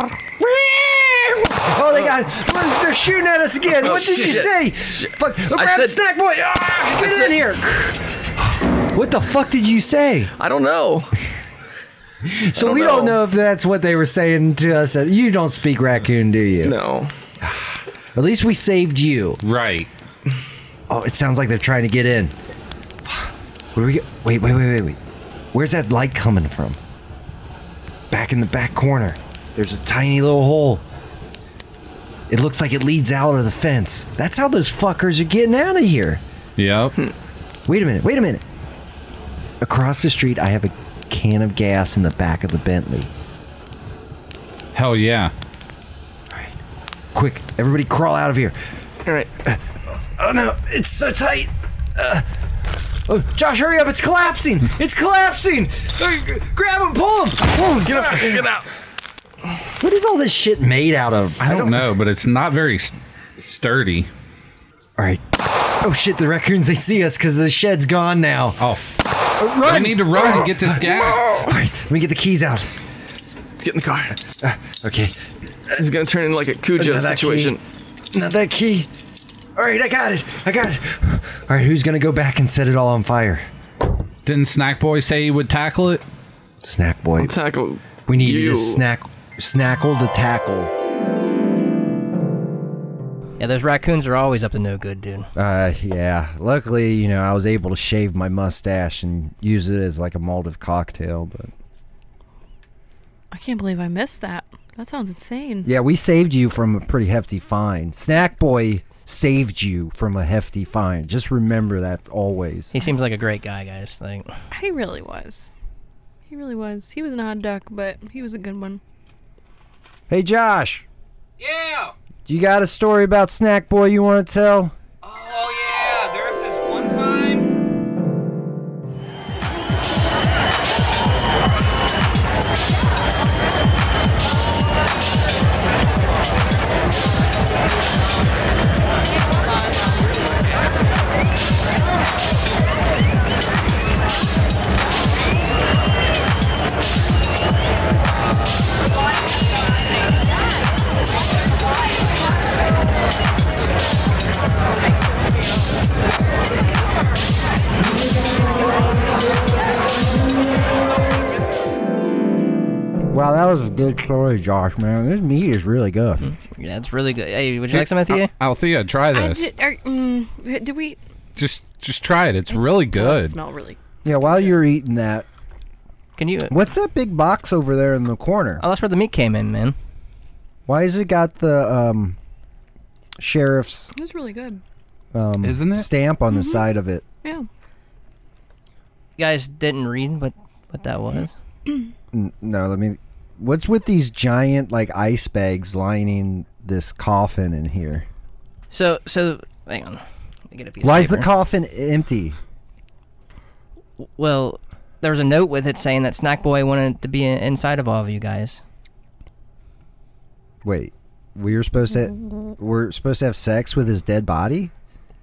Oh, they got. look, They're shooting at us again. Oh, what did you shit. say? Fuck. Grab the said- snack boy. Ah, get I in said- here. What the fuck did you say? I don't know. So don't we don't know. know if that's what they were saying to us. You don't speak raccoon, do you? No. At least we saved you. right. Oh, it sounds like they're trying to get in. Where we? Wait, wait, wait, wait, wait. Where's that light coming from? Back in the back corner. There's a tiny little hole. It looks like it leads out of the fence. That's how those fuckers are getting out of here. Yep. Wait a minute. Wait a minute. Across the street, I have a can of gas in the back of the Bentley. Hell yeah. Quick, everybody crawl out of here. All right. Oh no, it's so tight. Uh, oh, Josh, hurry up! It's collapsing! It's collapsing! Uh, g- grab him, pull him! Get out. Get out. What is all this shit made out of? I don't know, but it's not very st- sturdy. All right. Oh shit! The raccoons—they see us because the shed's gone now. Oh, f- I need to run and get this gas. All right, let me get the keys out. Let's get in the car. Okay. It's gonna turn into like a Cujo Another key. situation. Not that key. All right, I got it. I got it. All right, who's gonna go back and set it all on fire? Didn't Snack Boy say he would tackle it? Snack boy. Tackle. We need you you. to snack, snackle to tackle. Yeah, those raccoons are always up to no good, dude. Uh, yeah. Luckily, you know, I was able to shave my mustache and use it as like a maltive cocktail. But I can't believe I missed that. That sounds insane. yeah, we saved you from a pretty hefty fine. Snack boy saved you from a hefty fine. Just remember that always. He seems like a great guy, guys. Like, He really was. He really was. He was an odd duck, but he was a good one. Hey, Josh. Yeah. You got a story about Snack Boy you want to tell? Oh yeah, there was this one time. Wow, that was a good story, Josh, man. This meat is really good. yeah, it's really good. Hey, would you like some of you? Althea, try I this. did, are, mm, did we? Just just try it. It's really Does good. smell really. Yeah, while you're eating that, Can you? what's that big box over there in the corner? Oh, that's where the meat came in, man. Why has it got the um, sheriff's It was really good. um, Isn't it? stamp on the side of it? Yeah. You guys didn't read what what that Mm-hmm. was. N- No, let me. What's with these giant like ice bags lining this coffin in here? So, so hang on. Let me get a piece. Why of is the paper. coffin empty? Well, there was a note with it saying that Snack Boy wanted to be in- inside of all of you guys. Wait, we were supposed to we're supposed to have sex with his dead body?